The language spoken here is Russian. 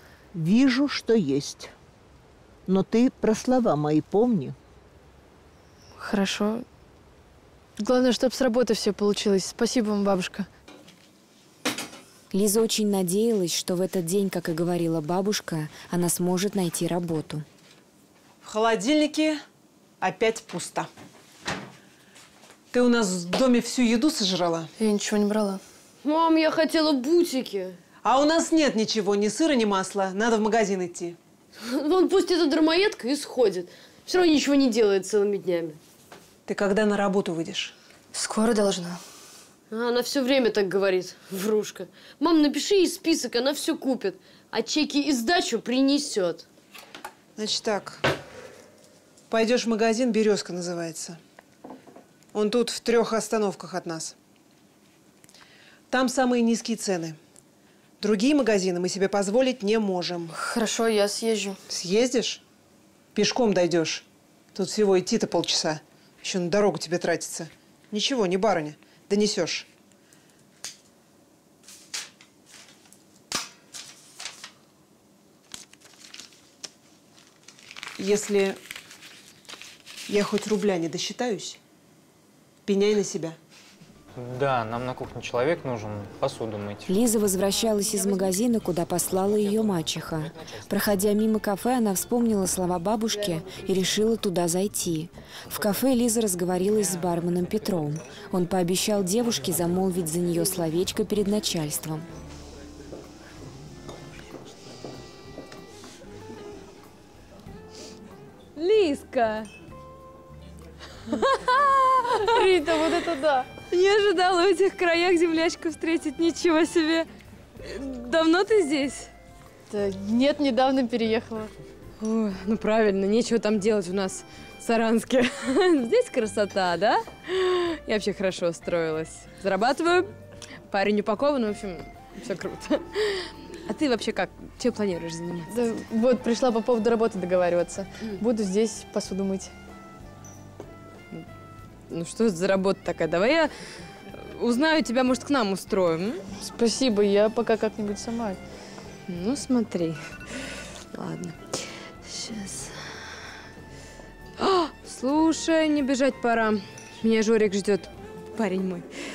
Вижу, что есть. Но ты про слова мои помни. Хорошо. Главное, чтобы с работы все получилось. Спасибо вам, бабушка. Лиза очень надеялась, что в этот день, как и говорила бабушка, она сможет найти работу. В холодильнике опять пусто. Ты у нас в доме всю еду сожрала? Я ничего не брала. Мам, я хотела бутики. А у нас нет ничего, ни сыра, ни масла. Надо в магазин идти. Вон пусть эта дармоедка и сходит. Все равно ничего не делает целыми днями. Ты когда на работу выйдешь? Скоро должна. А Она все время так говорит, врушка. Мам, напиши ей список, она все купит. А чеки и сдачу принесет. Значит так, пойдешь в магазин, «Березка» называется. Он тут в трех остановках от нас. Там самые низкие цены. Другие магазины мы себе позволить не можем. Хорошо, я съезжу. Съездишь? Пешком дойдешь. Тут всего идти-то полчаса. Еще на дорогу тебе тратится. Ничего, не барыня. Донесешь. Если я хоть рубля не досчитаюсь, пеняй на себя. Да, нам на кухне человек нужен, посуду мыть. Лиза возвращалась из магазина, куда послала ее мачеха. Проходя мимо кафе, она вспомнила слова бабушки и решила туда зайти. В кафе Лиза разговорилась с барменом Петром. Он пообещал девушке замолвить за нее словечко перед начальством. Лиска! Рита, вот это да. Не ожидала в этих краях землячку встретить. Ничего себе. Давно ты здесь? Да нет, недавно переехала. Ой, ну правильно, нечего там делать у нас в Саранске. Здесь красота, да? Я вообще хорошо устроилась. Зарабатываю, парень упакован, в общем, все круто. А ты вообще как? Чем планируешь заниматься? Да, вот, пришла по поводу работы договариваться. Буду здесь посуду мыть. Ну что за работа такая? Давай я узнаю тебя, может, к нам устроим. Спасибо, я пока как-нибудь сама. Ну, смотри. Ладно. Сейчас. А, слушай, не бежать пора. Меня Жорик ждет. Парень мой.